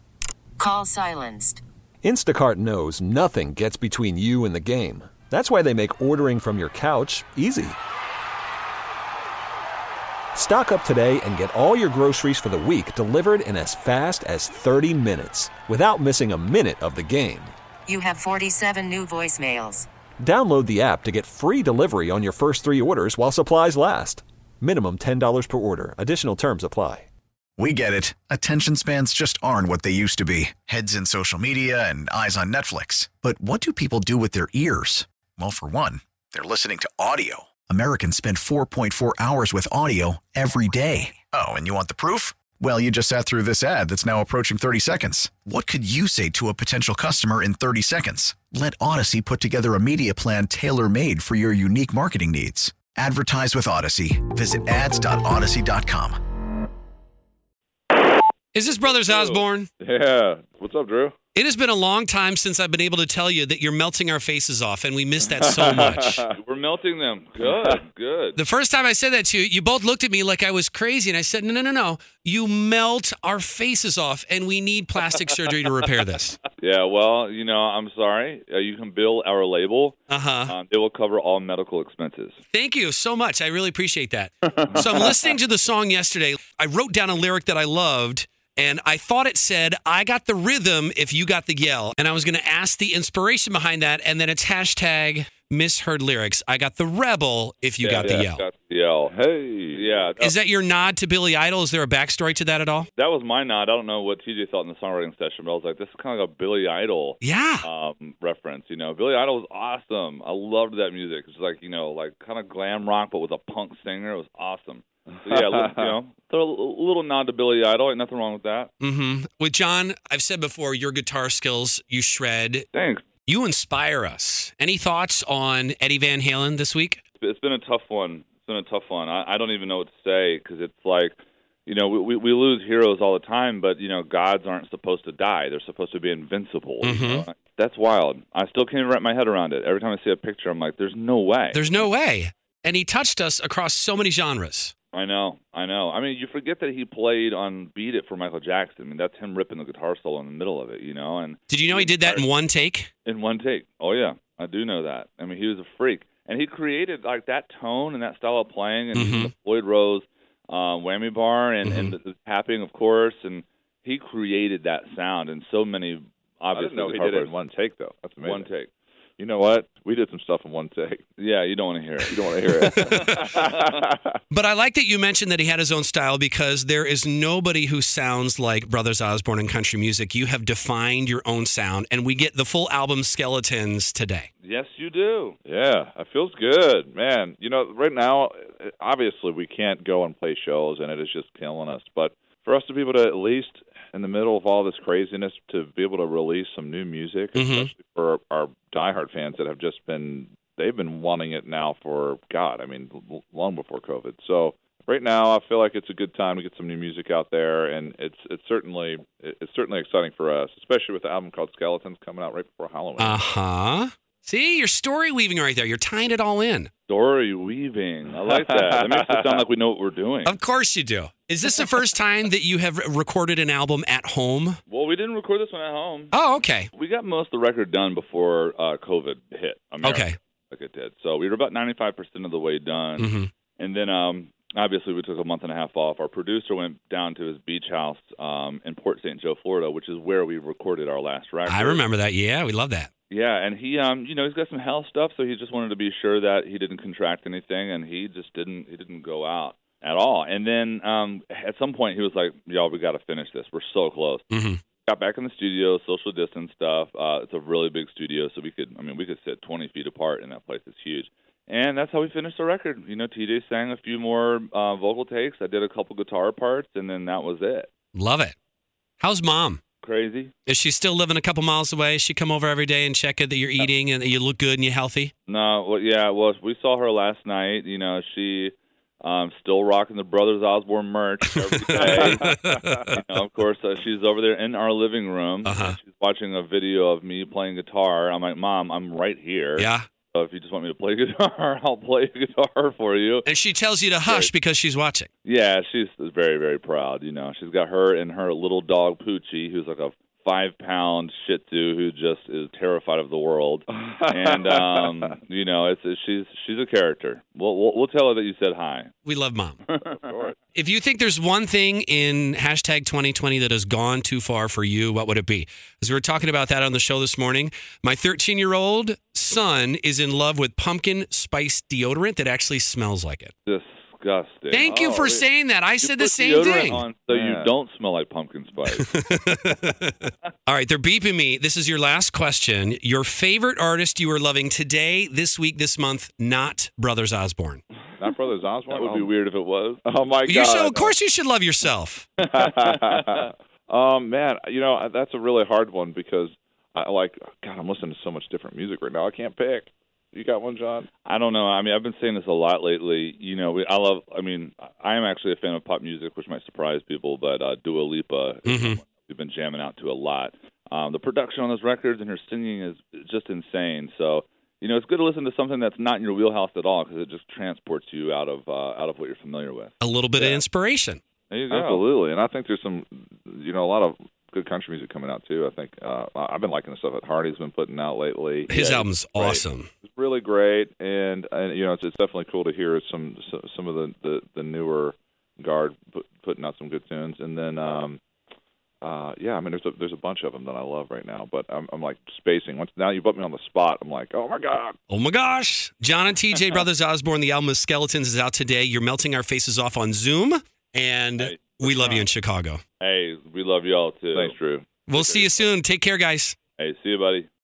Call silenced. Instacart knows nothing gets between you and the game. That's why they make ordering from your couch easy. Stock up today and get all your groceries for the week delivered in as fast as 30 minutes without missing a minute of the game. You have 47 new voicemails. Download the app to get free delivery on your first three orders while supplies last. Minimum $10 per order. Additional terms apply. We get it. Attention spans just aren't what they used to be heads in social media and eyes on Netflix. But what do people do with their ears? Well, for one, they're listening to audio. Americans spend 4.4 hours with audio every day. Oh, and you want the proof? Well, you just sat through this ad that's now approaching 30 seconds. What could you say to a potential customer in 30 seconds? Let Odyssey put together a media plan tailor made for your unique marketing needs. Advertise with Odyssey. Visit ads.odyssey.com. Is this Brothers Osborne? Yeah. What's up, Drew? It has been a long time since I've been able to tell you that you're melting our faces off, and we miss that so much. We're melting them. Good, good. The first time I said that to you, you both looked at me like I was crazy, and I said, No, no, no, no. You melt our faces off, and we need plastic surgery to repair this. Yeah, well, you know, I'm sorry. Uh, you can bill our label. Uh huh. Um, it will cover all medical expenses. Thank you so much. I really appreciate that. So I'm listening to the song yesterday. I wrote down a lyric that I loved. And I thought it said, I got the rhythm if you got the yell. And I was going to ask the inspiration behind that. And then it's hashtag misheard lyrics. I got the rebel if you yeah, got yeah, the yell. Got the yell. Hey, yeah. That, Is that your nod to Billy Idol? Is there a backstory to that at all? that was my nod. I don't know what TJ thought in the songwriting session, but I was like, this is kind of like a Billy Idol Yeah. um, reference. You know, Billy Idol was awesome. I loved that music. It's like you know, like kind of glam rock, but with a punk singer. It was awesome. So, yeah, li- you know, throw a l- little nod to Billy Idol. Ain't nothing wrong with that. Mm-hmm. With John, I've said before, your guitar skills, you shred, Thanks. you inspire us. Any thoughts on Eddie Van Halen this week? it's been a tough one. It's been a tough one. I, I don't even know what to say because it's like, you know, we, we we lose heroes all the time, but you know, gods aren't supposed to die. They're supposed to be invincible. you Mhm. know? That's wild. I still can't wrap my head around it. Every time I see a picture, I'm like, there's no way. There's no way. And he touched us across so many genres. I know, I know. I mean, you forget that he played on "Beat It" for Michael Jackson. I mean, that's him ripping the guitar solo in the middle of it, you know, and Did you know he did that in one take? in one take. Oh yeah, I do know that. I mean, he was a freak, and he created like that tone and that style of playing, and Mhm. the Floyd Rose uh, whammy bar, and and the, the tapping, of course, and he created that sound. And so many I obviously didn't know he guitar did it in players- one take though. That's amazing. one take. You know what? We did some stuff in one take. Yeah, you don't want to hear it. You don't want to hear it. But I like that you mentioned that he had his own style because there is nobody who sounds like Brothers Osborne in country music. You have defined your own sound, and we get the full album skeletons today. yes, you do. yeah, it feels good, man. You know, right now, eh, obviously we can't go and play shows, and it is just killing us. But for us to be able to at least, in the middle of all this craziness, to be able to release some new music, Mhm. Mm-hmm. especially for our diehard fans that have just been, they've been wanting it now for God, I mean, l- long before COVID. So. Right now, I feel like it's a good time to get some new music out there, and it's it's certainly it's certainly exciting for us, especially with the album called Skeletons coming out right before Halloween. Uh huh. See, you're story weaving right there. You're tying it all in. Story weaving. I like that. That makes it sound like we know what we're doing. Of course you do. Is this the first time that you have recorded an album at home? Well, we didn't record this one at home. Oh, okay. We got most of the record done before uh, COVID hit. America, Okay. Like it did. So we were about 95% of the way done. hmm And then um, obviously we took a month and a half off. Our producer went down to his beach house um, in Port St. Joe, Florida, which is where we recorded our last record. I remember that. Yeah, we love that. Yeah, and he, um, you know, he's got some health stuff, so he just wanted to be sure that he didn't contract anything, and he just didn't. He didn't go out at all. And then um, at some point he was like, "Y'all, we got to finish this. We're so close." hmm Got back in the studio, social distance stuff. Uh, it's a really big studio, so we could, I mean, we could sit 20 feet apart, and that place is huge. And that's how we finished the record. You know, TJ sang a few more uh, vocal takes. I did a couple guitar parts, and then that was it. Love it. How's mom? Crazy? Is she still living a couple miles away? Does she come over every day and check it that you're eating and that you look good and you're healthy? No, well, yeah, well, we saw her last night. You know, she um, still rocking the Brothers Osborne merch every day. you know, of course, uh, she's over there in our living room. Uh-huh. She's watching a video of me playing guitar. I'm like, Mom, I'm right here. yeah. So Uh, if you just want me to play guitar, I'll play guitar for you. And she tells you to hush because she's watching. Yeah, she's very, very proud. You know, she's got her and her little dog Poochie, who's like a five pound Shih Tzu who just is terrified of the world. And um, you know, it's, it's she's she's a character. We'll, we'll we'll tell her that you said hi. We love mom. if you think there's one thing in hashtag 2020 that has gone too far for you, what would it be? As we were talking about that on the show this morning, my 13 year old son is in love with pumpkin spice deodorant that actually smells like it. Disgusting. Thank you Oh, for wait. saying that. I You said put the same deodorant thing. on so you don't smell like pumpkin spice. All right, they're beeping me. This is your last question. Your favorite artist you are loving today, this week, this month, not Brothers Osborne. Not Brothers Osborne. that would be Oh, weird if it was. Oh my god. You so of course you should love yourself. um, man, you know that's a really hard one because I like God. I'm listening to so much different music right now. I can't pick. You got one, John? I don't know. I mean, I've been saying this a lot lately. You know, we, I love. I mean, I am actually a fan of pop music, which might surprise people, but uh, Dua Lipa, is Mhm. someone we've been jamming out to a lot. Um, the production on those records and her singing is just insane. So, you know, it's good to listen to something that's not in your wheelhouse at all because it just transports you out of uh, out of what you're familiar with. A little bit of inspiration. There you go. Absolutely. And I think there's some, you know, a lot of good country music coming out too. I think uh, I- I've been liking the stuff that Hardy's been putting out lately. His Yeah, album's great. awesome. It's really great, and, and you know, it's, it's definitely cool to hear some so- some of the the, the newer guard put, putting out some good tunes, and then. um uh yeah, I mean there's a there's a bunch of them that I love right now, but I'm I'm like spacing. Once now you put me on the spot, I'm like, "Oh my god." Oh my gosh. John and TJ Brothers Osborne, the album of Skeletons is out today. You're melting our faces off on Zoom. And Hey, we love you in Chicago. Hey, we love y'all too. Thanks, Drew. We'll see you soon. Take care, guys. Hey, see you, buddy.